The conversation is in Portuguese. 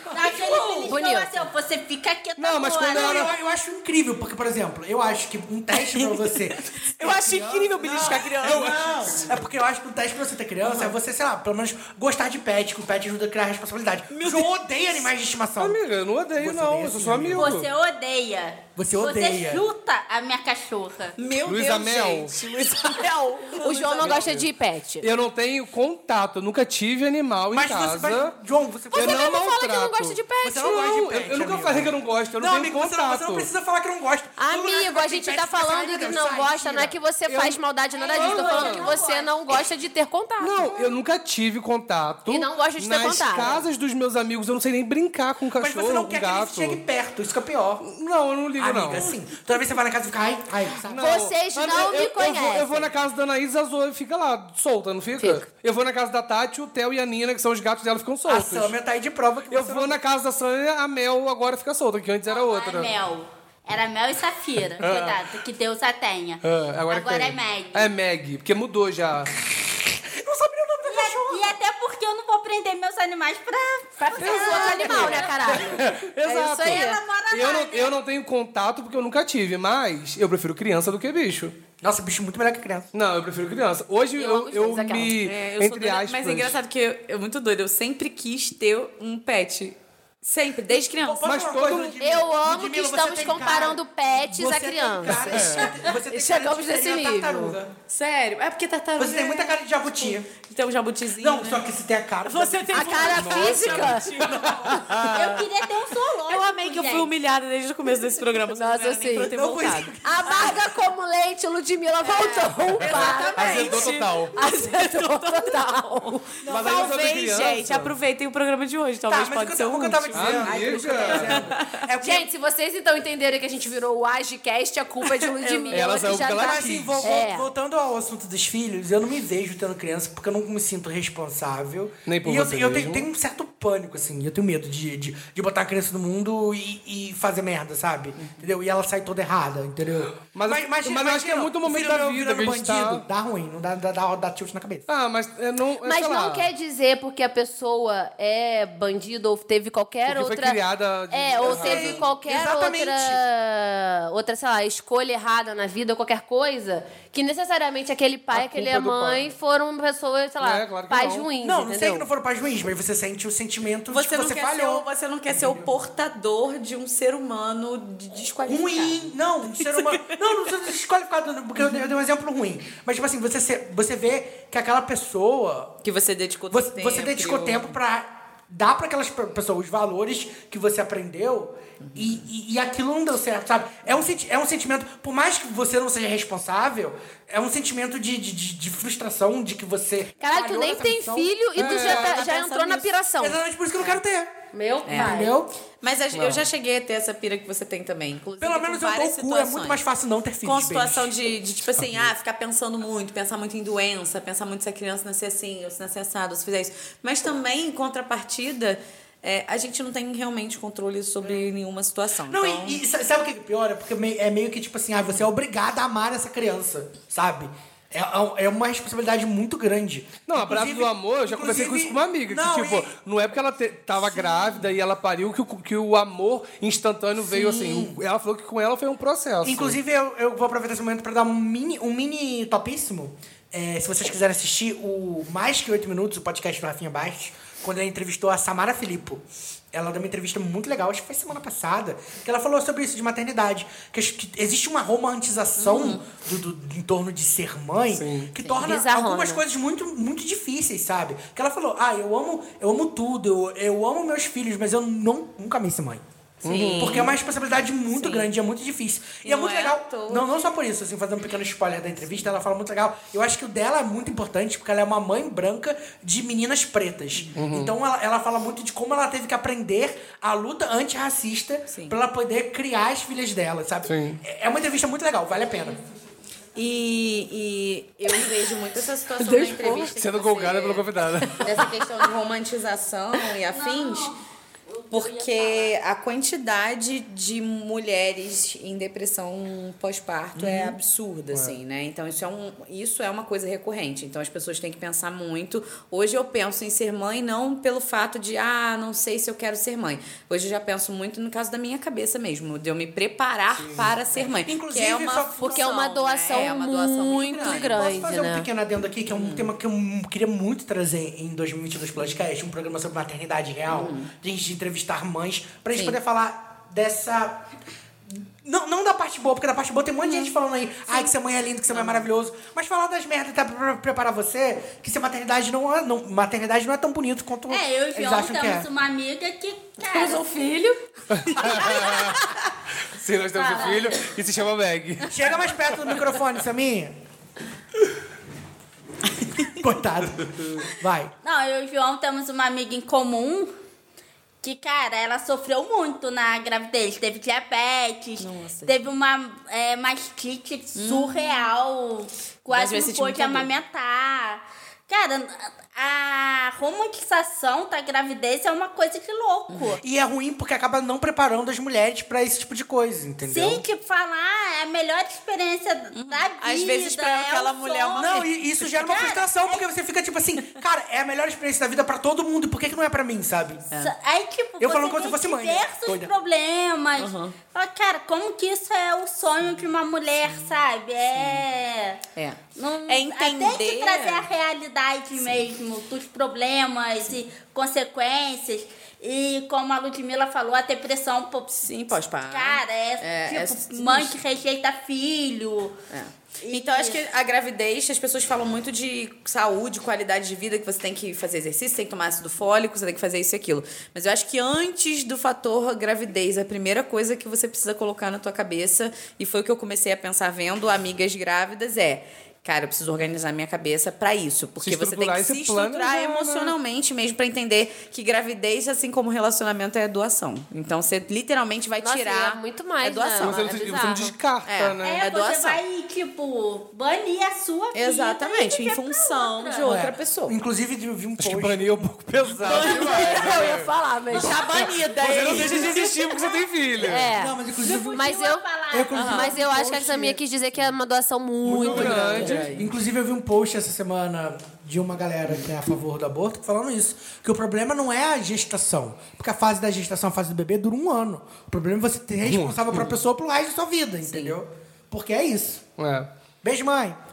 Naquele Bonito. beliscão assim, ó, você fica quieta Não, mas agora. quando Não, eu, ela- eu acho incrível, porque, por exemplo, eu acho que um teste pra você. Eu acho incrível beliscar criança. Não, é porque eu acho que um teste pra você ter criança é você, sei lá, pelo menos gostar de pet, que o pet ajuda a criar responsabilidade. O João odeia animais de estimação. Amiga, eu não odeio, Você não. odeia Eu sou sim, só amigo. é um Você odeia. Você odeia. Você chuta a minha cachorra. Meu Luísa Deus, Mel. gente. Luísa Mel. O João não gosta de pet. Eu não tenho contato. eu Nunca tive animal Mas em casa. você vai. João, você Eu Você não mesmo fala que não maltrato. gosta de pet. Você não gosta de Não, eu, pet, eu nunca amigo. falei que eu não gosto. Eu não, Não, tenho amigo, você não, contato. você não precisa falar que não gosta. Todo lugar que Amigo, vai a ter gente pet, tá você vai falar, falando "Meu que Deus, não sai, gosta, não é tira." que você faz maldade, nada disso. Tô falando que você não gosta de ter contato. Não, eu nunca tive contato. E não gosto de ter Nas contato. casas dos meus amigos, eu não sei nem brincar com um Mas cachorro, você não com quer que ele gato. chegue perto, isso que é pior. Não, eu não ligo, Amiga, não. assim, toda vez que você vai na casa e fica, ai, ai, sabe? Não. Vocês não Amiga, me eu, eu vou- Eu vou, conhecem. na casa da Anaís, a Zoe fica lá, solta, não fica? Fica. Eu vou na casa da Tati, o Theo e a Nina, que são os gatos dela, ficam A soltos. Samia tá aí de prova que Eu você vou na casa da Sânia, a Mel agora fica solta, que antes era é outra. A é Mel. Era Mel e Safira. Cuidado, que Deus a tenha. Ah, agora Agora quem? é Meg. É Meg, porque mudou já. não sabia o nome do cachorro. E até porque eu não vou prender meus animais pra... pra Eu sou outro animal, né, caralho? Exato. isso aí. Ela mora lá, eu, não, né? eu não tenho contato porque eu nunca tive, mas eu prefiro criança do que bicho. Nossa, bicho muito melhor que criança. Não, eu prefiro criança. Hoje Eu amo eu, os eu, dois, aquela. me. É, eu sou entre doida, aspas. Mas é engraçado que eu, eu muito doida. Eu sempre quis ter um pet. Sempre, desde criança. falar uma Mas todo coisa, mundo- Ludmilla? Eu amo Ludmilla, que você estamos tem cara- comparando pets você a tem crianças. cara de- você tem Chegamos cara de nesse seria uma nível. tartaruga. Sério. É porque tartaruga... Você tem muita cara de jabuti. de... Tem um jabutizinho. Não, né? só que se tem a cara. Você tem A cara física. Eu queria ter um zoológico, Eu amei que eu fui um gente. humilhada desde o começo desse programa. vocês Nossa, não eram nem sim. pra eu ter Não foi- voltado. Amarga como leite, Ludmilla voltou. Para. Azedou total. Acertou total. Mas aí você é Talvez, criança. gente, aproveitem o programa de hoje. Tá, Talvez mas o pode que ser um eu- o o que eu tava último. dizendo? É porque- Gente, se vocês então entenderem que a gente virou o Agcast, a culpa é de Ludmilla. Ela saiu já porque ela tá- quis. Assim, vol- vol- É. Voltando ao assunto dos filhos, eu não me vejo tendo criança porque eu não me sinto responsável. Nem por e eu, você eu mesmo? tenho, tenho um certo pânico, assim. Eu tenho medo de, de, de botar a criança no mundo e, e fazer merda, sabe? Uhum. Entendeu? E ela sai toda errada, entendeu? Mas- mas eu acho que é muito o momento filho da meu vida virando que a gente tá- bandido, Dá ruim, não dá, dá, dá, dá tilt na cabeça. Ah, mas é, não. é, Mas sei não lá. quer dizer porque a pessoa é bandido ou teve qualquer Porque foi outra. criada de- é, ou errado. teve Sim, qualquer exatamente. outra. Outra, sei lá, escolha errada na vida ou qualquer coisa. Que necessariamente aquele pai, A aquele culpa é do mãe pai. foram pessoas, sei lá, É, claro que pais não. ruins. Não, não entendeu? sei que não foram pais ruins, mas você sente o sentimento de Você, que não você quer ser, falhou. o- você não quer ser o portador de um ser humano de- desqualificado. Ruim, não, um ser humano. Não, não sou desqualificado, porque eu dei eu dei um exemplo ruim. Mas, tipo assim, você, se- você vê que aquela pessoa Que você dedicou Você, tempo. você dedicou tempo pra dar pra aquelas pe- pessoas os valores que você aprendeu e, e, e aquilo não deu certo, sabe? É um, senti- é um sentimento, por mais que você não seja responsável, é um sentimento de, de, de- de frustração de que você. Caralho, tu falhou nem nessa tem missão. filho e tu É, já, tá- tá já pensando entrou na nisso. piração. Exatamente por isso que eu não quero ter. Meu pai. Entendeu? Mas a- eu já cheguei a ter essa pira que você tem também. Inclusive, Pelo com menos eu dou várias o cu, é muito situações. mais fácil não ter filho. Com situação de, de, tipo assim, ah, ficar pensando muito, pensar muito em doença, pensar muito se a criança nascer assim, ou se nascer assado, ou se fizer isso. Mas também, em contrapartida, é, a gente não tem realmente controle sobre nenhuma situação. Não, então... e, e sa- sabe o que é pior? É porque mei- é meio que tipo assim, ah, você é obrigado a amar essa criança, sabe? É, é uma responsabilidade muito grande. Não, a brava do Inclusive- amor, eu já conversei com isso com uma amiga. não, que, tipo, e- não é porque ela te- tava grávida e ela pariu que o, que o amor instantâneo veio assim. Ela falou que com ela foi um processo. Inclusive, eu, eu vou aproveitar esse momento pra dar um mini, um mini topíssimo. É, se vocês quiserem assistir o Mais Que Oito Minutos, o podcast do Rafinha Bastos, quando ela entrevistou a Samara Filippo. Ela deu uma entrevista muito legal, acho que foi semana passada, que ela falou sobre isso de maternidade. Que, acho que existe uma romantização do, do- do- em torno de ser mãe que torna Bizarrona. algumas coisas muito, muito difíceis, sabe? Que ela falou: ah, eu amo, eu amo tudo, eu, eu amo meus filhos, mas eu não, nunca amei ser mãe. Porque é uma responsabilidade muito grande, é muito difícil. E é Não muito é à legal. toa. Não, não só por isso, assim, fazendo um pequeno spoiler da entrevista, ela fala muito legal. Eu acho que o dela é muito importante, porque ela é uma mãe branca de meninas pretas. Uhum. Então ela, ela fala muito de como ela teve que aprender a luta antirracista Sim. pra ela poder criar as filhas dela, sabe? Sim. É é uma entrevista muito legal, vale a pena. E, e eu vejo muito essa situação Deus na entrevista. que Sendo você- colgada pela convidada. Dessa questão de romantização e afins. Porque a quantidade de mulheres em depressão pós-parto é absurda, assim, né? Então isso é, um, isso é uma coisa recorrente. Então as pessoas têm que pensar muito. Hoje eu penso em ser mãe não pelo fato de, ah, não sei se eu quero ser mãe. Hoje eu já penso muito no caso da minha cabeça mesmo, de eu me preparar para ser mãe. Inclusive, que é só- uma Porque é uma função, né? doação, É uma doação muito grande, Posso fazer né? um pequeno adendo aqui, que é um Hum. tema que eu queria muito trazer em 2022 Podcast, um programa sobre maternidade real, Hum. de a gente entrevistar mães, pra gente Sim. poder falar dessa... Não, não da parte boa, porque da parte boa tem um monte de gente falando aí, ai, que ser mãe é lindo, que ser mãe é maravilhoso. Mas falar das merdas tá pra preparar você, que ser maternidade não é, não, maternidade não é tão bonito quanto É, eu e eles Viola acham que é. temos uma amiga que, Temos um cara, filho. Sim, nós temos um filho e se chama Meg. Chega mais perto do microfone, Samir. Coitado. Vai. não, eu e João temos uma amiga em comum que, cara, ela sofreu muito na gravidez. Teve diabetes, Nossa. teve uma é, mastite surreal, Às quase vezes não você pôde tinha um tabu. amamentar. Cara, a romantização da gravidez é uma coisa de louco. Uhum. E é ruim porque acaba não preparando as mulheres pra esse tipo de coisa, entendeu? Sim, que falar é a melhor experiência da vida. Uhum. Às vezes pra é aquela um mulher é uma sonho. Não, e isso gera uma Cara, frustração, porque você fica tipo assim, cara, é a melhor experiência da vida pra todo mundo, por que, que não é pra mim, sabe? Aí, tipo, Eu você falando como tem se fosse mãe, né? diversos Doida. problemas. Fala, cara, como que isso é o sonho de uma mulher, sabe? É... É. Não, É Tem que entender. trazer a realidade mesmo dos problemas e consequências. E como a Ludmilla falou, a depressão... pô, Sim, pós-parto. Cara, é, É, tipo, é- mãe que rejeita filho. É. Então, acho que a gravidez, as pessoas falam muito de saúde, qualidade de vida, que você tem que fazer exercício, tem que tomar ácido fólico, você tem que fazer isso e aquilo. Mas eu acho que antes do fator gravidez, a primeira coisa que você precisa colocar na tua cabeça, e foi o que eu comecei a pensar vendo amigas grávidas, é. Cara, eu preciso organizar minha cabeça pra isso. Porque você tem estruturar que e se se estruturar planejar, né? emocionalmente mesmo pra entender que gravidez, assim como relacionamento, é doação. Então você literalmente vai Nossa, e é tirar. muito mais, É doação. né? Então Você não, É se- você bizarro. não descarta, É. né? É, É você doação. vai, tipo, banir a sua vida. Exatamente, e em viver pra função outra. de É. outra pessoa. Inclusive, eu vi um Acho post. que banir é um pouco pesado. Eu ia falar, mas. Tá banida, Você não hein? deixa de existir porque você tem filho. É. Não, mas inclusive. Mas eu, falar. inclusive, mas eu acho que essa minha quis dizer que é uma doação muito, grande. Inclusive, eu vi um post essa semana de uma galera que é a favor do aborto falando isso. Que o problema não é a gestação. Porque a fase da gestação, a fase do bebê, dura um ano. O problema é você ter Um responsável pra pessoa pelo resto da sua vida, entendeu? Porque é isso. É. Beijo, mãe.